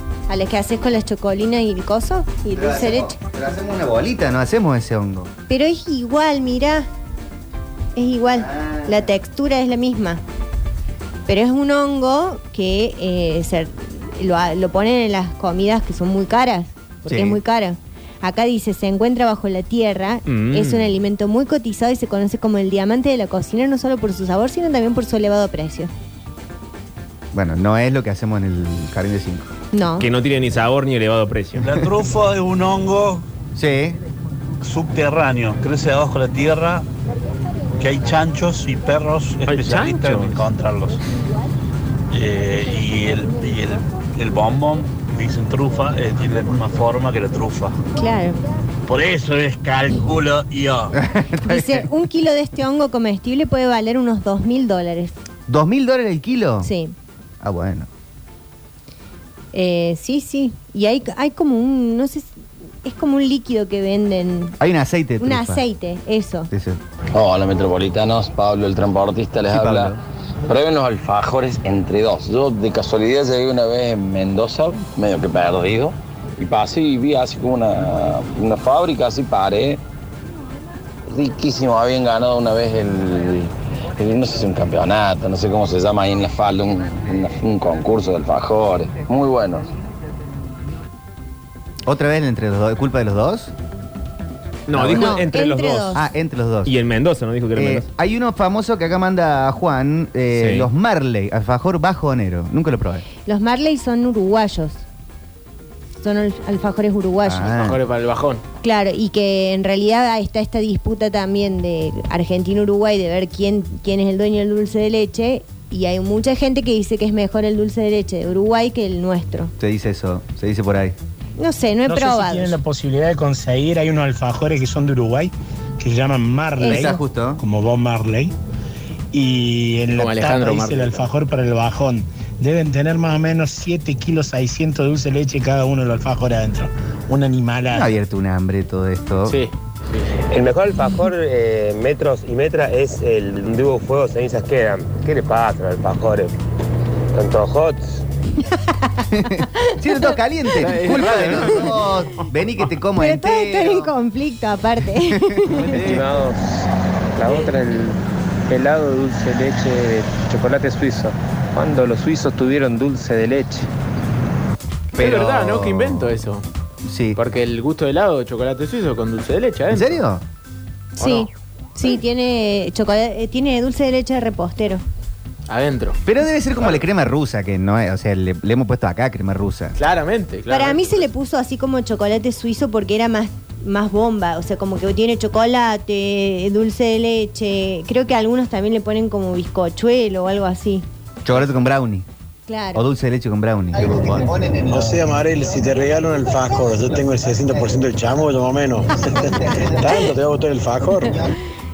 A la que haces con las chocolinas y el coso y el Pero dulce de hacemos- leche. Pero hacemos una bolita, no hacemos ese hongo. Pero es igual, mira. Es igual. La textura es la misma. Pero es un hongo que eh, se- lo, lo ponen en las comidas que son muy caras. Porque Sí. es muy cara. Acá dice, se encuentra bajo la tierra, Mm. es un alimento muy cotizado y se conoce como el diamante de la cocina, no solo por su sabor, sino también por su elevado precio. Bueno, no es lo que hacemos en el jardín de cinco. No. Que no tiene ni sabor ni elevado precio. La trufa es un hongo subterráneo, crece abajo de la tierra, que hay chanchos y perros especialistas en chanchos. encontrarlos. Eh, y el, y el- el bombón, dicen trufa, eh, tiene la misma forma que la trufa. Claro. Por eso es cálculo yo. Dice, un kilo de este hongo comestible puede valer unos dos mil dólares. ¿Dos mil dólares el kilo? Sí. Ah, bueno. Eh, sí, sí. Y hay, hay como un, no sé, si- es como un líquido que venden. Hay un aceite. Un aceite, eso. Hola metropolitanos, Pablo el transportista les Sí, habla. Pablo. Prueben los alfajores entre dos. Yo de casualidad llegué una vez en Mendoza, medio que perdido, y pasé y vi así como una, Ah, una fábrica, así paré. Riquísimo, habían ganado una vez el, el- no sé si un campeonato, no sé cómo se llama ahí en la falda, un, una- un concurso de alfajores. Muy bueno. ¿Otra vez entre los dos? ¿Culpa de los dos? No, dijo No, entre los entre dos. dos. Ah, entre los dos. Y en Mendoza, ¿no dijo que era en Eh, Mendoza? hay uno famoso que acá manda Juan, eh, Sí. los Marley, alfajor bajonero. Nunca lo probé. Los Marley son uruguayos. Son al- alfajores uruguayos. Ah, Alfajores para el bajón. Claro, y que en realidad está esta disputa también de Argentina-Uruguay de ver quién, quién es el dueño del dulce de leche. Y hay mucha gente que dice que es mejor el dulce de leche de Uruguay que el nuestro. Se dice eso, se dice por ahí. No sé, no he no Sé si probado. tienen la posibilidad de conseguir, hay unos alfajores que son de Uruguay, que se llaman Marley, Está justo. como Bob Marley, y en Como la tapa Alejandro dice Marley. el alfajor para el bajón. Deben tener más o menos 7 kilos 600 de dulce de leche cada uno de los alfajores adentro. Un animalada. Ha abierto un hambre todo esto. Sí. El mejor alfajor eh, metros y metras es el de hubo fuego, cenizas quedan. ¿Qué le pasa a los alfajores? Tanto hots. Siento todo caliente. Culpa de los dos. Vení que te como Pero todos están en entero. conflicto aparte. Estimados, la otra, el helado dulce de leche de chocolate suizo. Cuando los suizos tuvieron dulce de leche. Es verdad, ¿no? Que invento eso. Sí. Porque el gusto de helado de chocolate suizo con dulce de leche, ¿En serio? sí, sí, tiene, chocolate, eh, tiene dulce de leche de repostero. Adentro. Pero debe ser como la crema rusa, que no es, o sea, le, le hemos puesto acá crema rusa. Claramente, Para mí se le puso así como chocolate suizo porque era más, más bomba. O sea, como que tiene chocolate, dulce de leche. Creo que algunos también le ponen como bizcochuelo o algo así. Chocolate con brownie. Claro. O dulce de leche con brownie. O sea, Marel, si te regalo un alfajor, yo tengo el 60% del chamo, yo más o menos. ¿Tanto te va a gustar el alfajor?